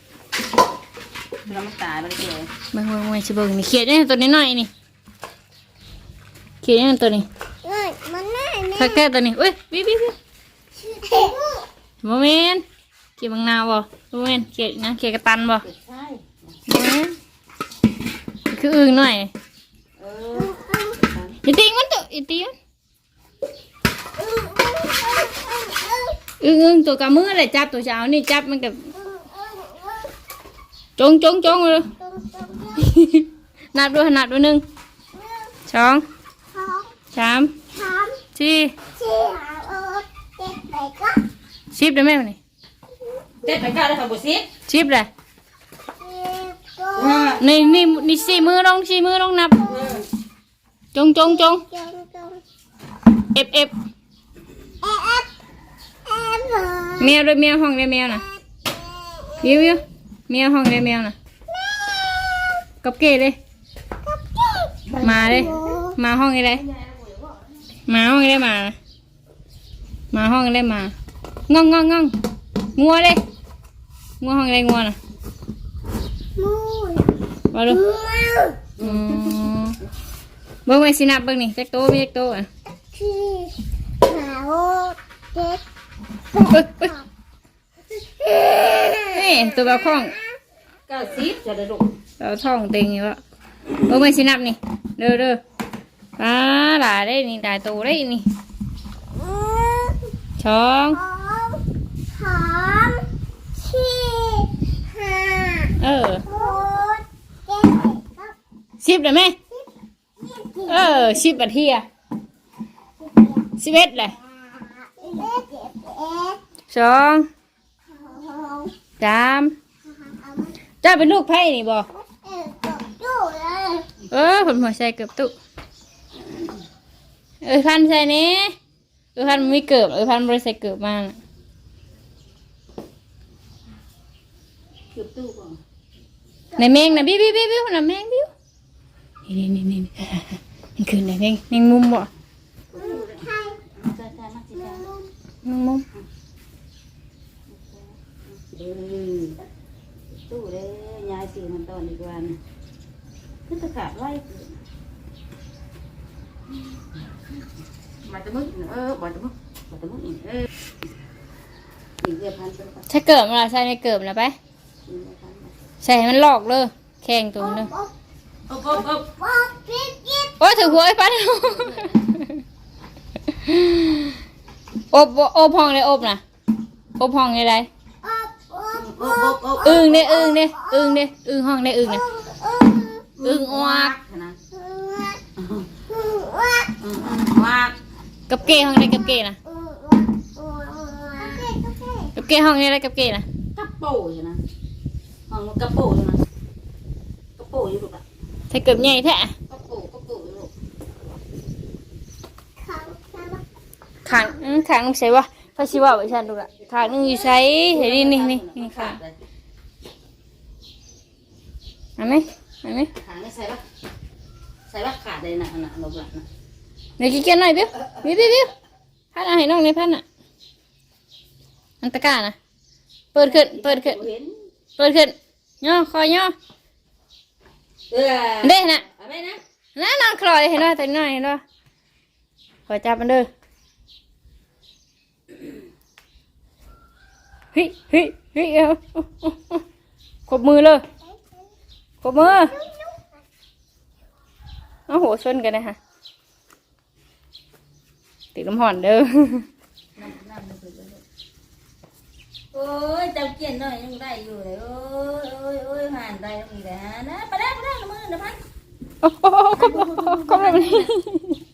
เราไม่ตายไปเลยมึงมึงมึงชิเบิงนี่เขียดเนี่ยตัวนี้หน่อยนี่เขียดเนี่ยตัวนี้มันง่ายไหมทักแท้ตัวนี้เอ้ยวิววิววิวโมเมน เขียดบางนาวบ่โมเมนเขียดนะเขียดกระตันบ่ใช่โมเมนคืออึ่งหน่อยเอออย่าตีมันตัวอย่าตีมันอึ่งอึ่งตัวกำมือเลยจับตัวเช้านี่จับมันกับจงจงจงเลยนับด้วยนับด้วยหนึ่งสองสามสี่สิบได้ไหมวันนี้ เด็ดไปก้าวได้ค่ะบุษย์สิบเลยนี่นี่นี่สี่มือลองสี่มือลองนับ จงจงจงเอฟเอฟแมวด้วยแมวห้องด้วยแมวน่ะวิววิวแมวห้องด้วยแมวน่ะกับเกเลยมาเลยมาห้องอะไรมาห้องอะไรมา มาห้องอะไรมางองงองงองงัวเลย งัวห้องอะไรงัวน่ะมาดูอืมเบิ่งไว้สินับเบิ่งนี่จักโตมีจักโตอะเอ้ยเอ้ยนี่ตัวแบบข้องเก้าสิบจะได้ลูกเราท่องเต็งอยู่วะเบิ่งไว้สินับนี่เด้อเด้ออ่าหลายได้นี่หลายตัวได้นี่สองเออ สิบเลยไหมเออสิบนาทีอะสิบเอ็ดเลยสองสามเจ้าเป็นลูกไผ่นี่บ่เออผมหัวใส่เกือบตุเออพันใส่นี้เออพันมันไม่เกือบเออพันบริใส่เกือบมาน่ะเกือบตู้ก่อนในแมงนะบิ้วบิ้วบิ้วบิ้วนะแมงบิ้ว นี่นี่นี่นี่มันคือในแมงแมงมุมบ่ใช่มาสิจ้าแมมุมตู้เลยยายซื้อมันตอนดีกว่านะขึ้นตะขาบไว้มาตะมึกเออมาตะมึกมาตะมึกอีกเดือนพันเป็นพันใช้เกิบมาใส่ในเกิบนะไปใส่มันหลอกเลยแข่งตัวนึง อบอบอบป๊อปปิ๊บปิ๊บโอ้ยถือหัวไอ้ปันอบบ่อบห้องเลยอบนะอบห้องเลยไรป๊อปป๊อปอบอบอบอึ้งเนี่ยอึ้งเนี่ยอึ้งเนี่ยอึ้งห้องเนี่ยอึ้งเนี่ยอืมอึ้งอวักนะอืมอืมว่าอืมวากกับเกห้องเนี่ยกับเกนะอืมว่าอืมว่าโอเคโอเคกับเกห้องเนี่ยอะไรกับเกนะกระโปงใช่นะห้องกระโปงใช่นะกระโปงอยู่ลูกอะถ้า เกิดใหญ่แท้กระโปงกระโปงอยู่ลูกเขาเขาบอกขางอื้อขางนึงใส่วะพระชิว่าไว้ฉันดูละขางนึงอยู่ใช้เห็นนี่นี่นี่นี่ขางเอันไหมเอันไหมขาไม่ใส่ปะใส่ปะขาดเลยนะน่ะลบละนะเดี๋ยวกินกันหน่อยเบี้ยวเบี้ยวเบี้ยวเบี้ยวพันเอาให้น้องในพันอะอันตะกร้านะเปิดขึ้น เปิดขึ้นเห็นเปิดขึ้นย่อคอยย่อ เออเด้น่ะเอาไปนะน้านอนคลอยเห็นว่าแต่น้อยเห็นว่าขอจับมันเด้อเฮ้ยเฮ้ยเฮ้ยเอาเอาเอาเอาขบมือเลยขบมือเอาหัวชนกันนะฮะติดน้ำห่อนเด้อ โอ้ยจำเกียนหน่อยยังได้อยู่เลยโอ้ยโอ้ยโอ้ยผ่านได้ตรงนี้เลยฮะนะไปได้ไปได้ละมือนะพันโอ้โหขบขบแบบนี้